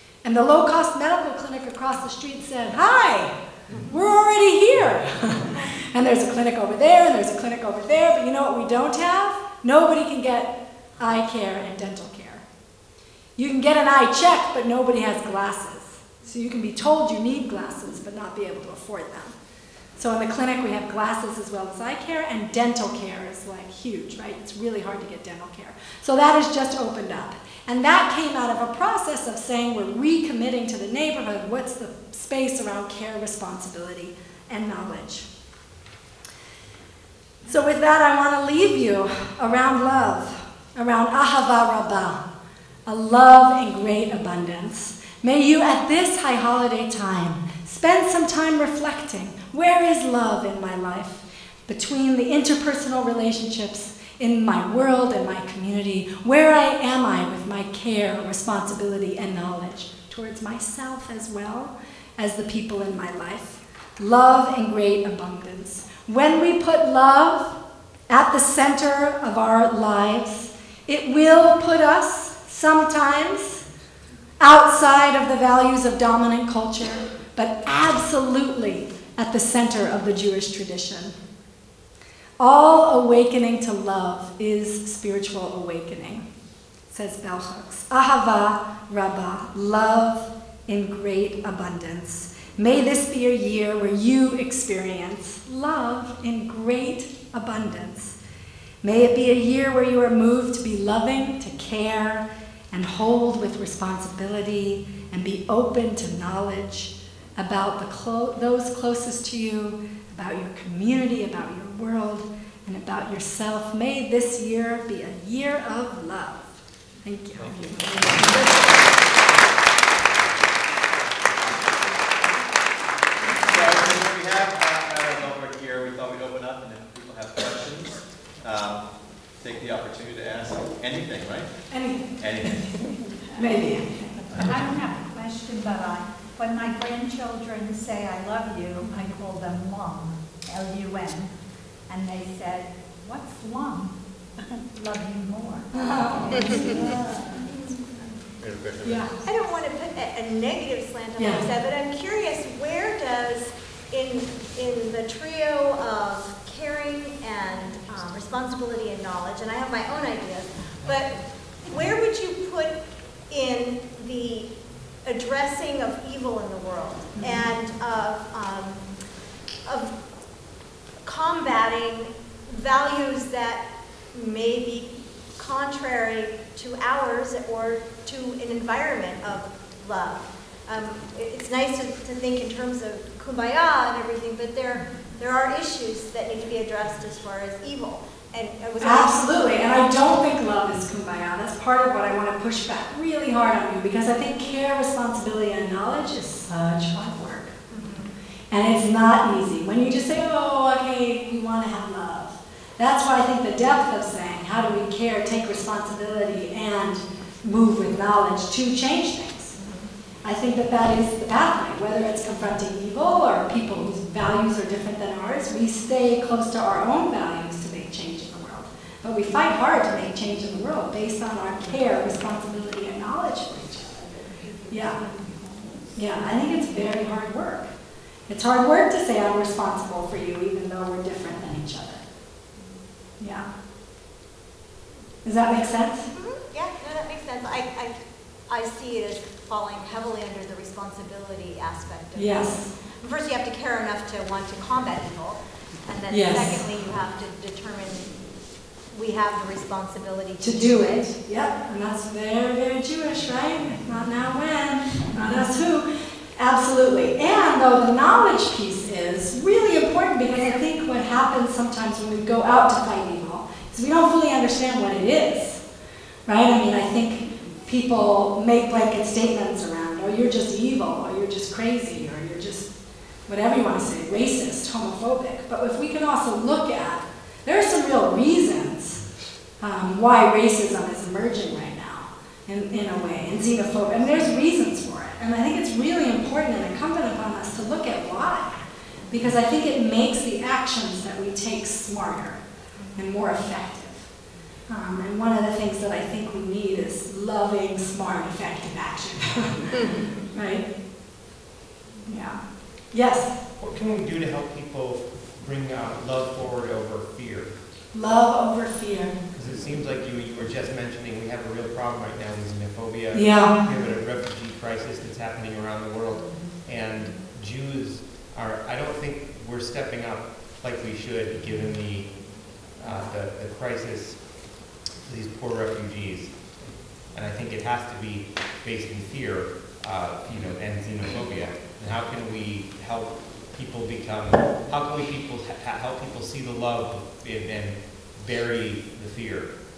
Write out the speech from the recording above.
And the low cost medical clinic across the street said, Hi, we're already here. and there's a clinic over there, and there's a clinic over there, but you know what we don't have? Nobody can get eye care and dental care. You can get an eye check, but nobody has glasses. So you can be told you need glasses, but not be able to afford them. So in the clinic, we have glasses as well as eye care, and dental care is like huge, right? It's really hard to get dental care. So that has just opened up. And that came out of a process of saying we're recommitting to the neighborhood what's the space around care, responsibility, and knowledge. So with that, I want to leave you around love, around ahava rabbah, a love in great abundance. May you at this high holiday time spend some time reflecting where is love in my life between the interpersonal relationships in my world and my community? Where I am I with my care, responsibility, and knowledge towards myself as well as the people in my life? Love and great abundance. When we put love at the center of our lives, it will put us sometimes outside of the values of dominant culture, but absolutely at the center of the Jewish tradition. All awakening to love is spiritual awakening, says Hooks. Ahava Rabbah, love in great abundance. May this be a year where you experience love in great abundance. May it be a year where you are moved to be loving, to care, and hold with responsibility, and be open to knowledge about the clo- those closest to you, about your community, about your world, and about yourself. May this year be a year of love. Thank you. Thank you. So we have half an hour over here. We thought we'd open up, and if people have questions, um, take the opportunity to ask anything, right? Anything, Anything. maybe. I don't have a question, but I, when my grandchildren say I love you, I call them lum, L-U-M. And they said, what's lum? Love you more. Yeah. I don't want to put a, a negative slant on Yeah. what said, but I'm curious, where does, in, in the trio of caring and um, responsibility and knowledge, and I have my own ideas, but where would you put in the addressing of evil in the world and of, um, of combating values that may be contrary to ours or to an environment of love. Um, It's nice to, to think in terms of kumbaya and everything, but there, there are issues that need to be addressed as far as evil. And it was. Absolutely, and I don't think love is kumbaya. That's part of what I want to push back really hard on you because I think care, responsibility, and knowledge is such hard work. Mm-hmm. And it's not easy. When you just say, oh, okay, we want to have love. That's why I think the depth of saying, how do we care, take responsibility, and move with knowledge to change things. I think that that is the pathway, whether it's confronting evil or people whose values are different than ours. We stay close to our own values to make change in the world. But we fight hard to make change in the world based on our care, responsibility, and knowledge for each other. Yeah. Yeah, I think it's very hard work. It's hard work to say I'm responsible for you even though we're different than each other. Yeah. Does that make sense? Mhm, Yeah, no, that makes sense. I, I, I see it as falling heavily under the responsibility aspect of Yes. First, you have to care enough to want to combat evil, and then Yes. secondly, you have to determine we have the responsibility To do it. Yep. And that's very, very Jewish, right? Not now when, not us who. Absolutely. And though the knowledge piece is really important because I think what happens sometimes when we go out to fight evil is we don't fully understand what it is. Right? I mean, I think people make blanket statements around, oh, you're just evil, or you're just crazy, or you're just whatever you want to say, racist, homophobic. But if we can also look at, there are some real reasons um, why racism is emerging right now, in, in a way, and xenophobia. And there's reasons for it. And I think it's really important and incumbent upon us to look at why. Because I think it makes the actions that we take smarter and more effective. Um, and one of the things that I think we need is loving, smart, effective action. right? Yeah. Yes. What can we do to help people bring uh, love forward over fear? Love over fear. It seems like you, you were just mentioning we have a real problem right now with xenophobia. Yeah. We have a refugee crisis that's happening around the world. And Jews are, I don't think we're stepping up like we should, given the, uh, the, the crisis these poor refugees. And I think it has to be based in fear, uh, you know, and xenophobia. And how can we help people become, how can we people, ha- help people see the love and bury the fear?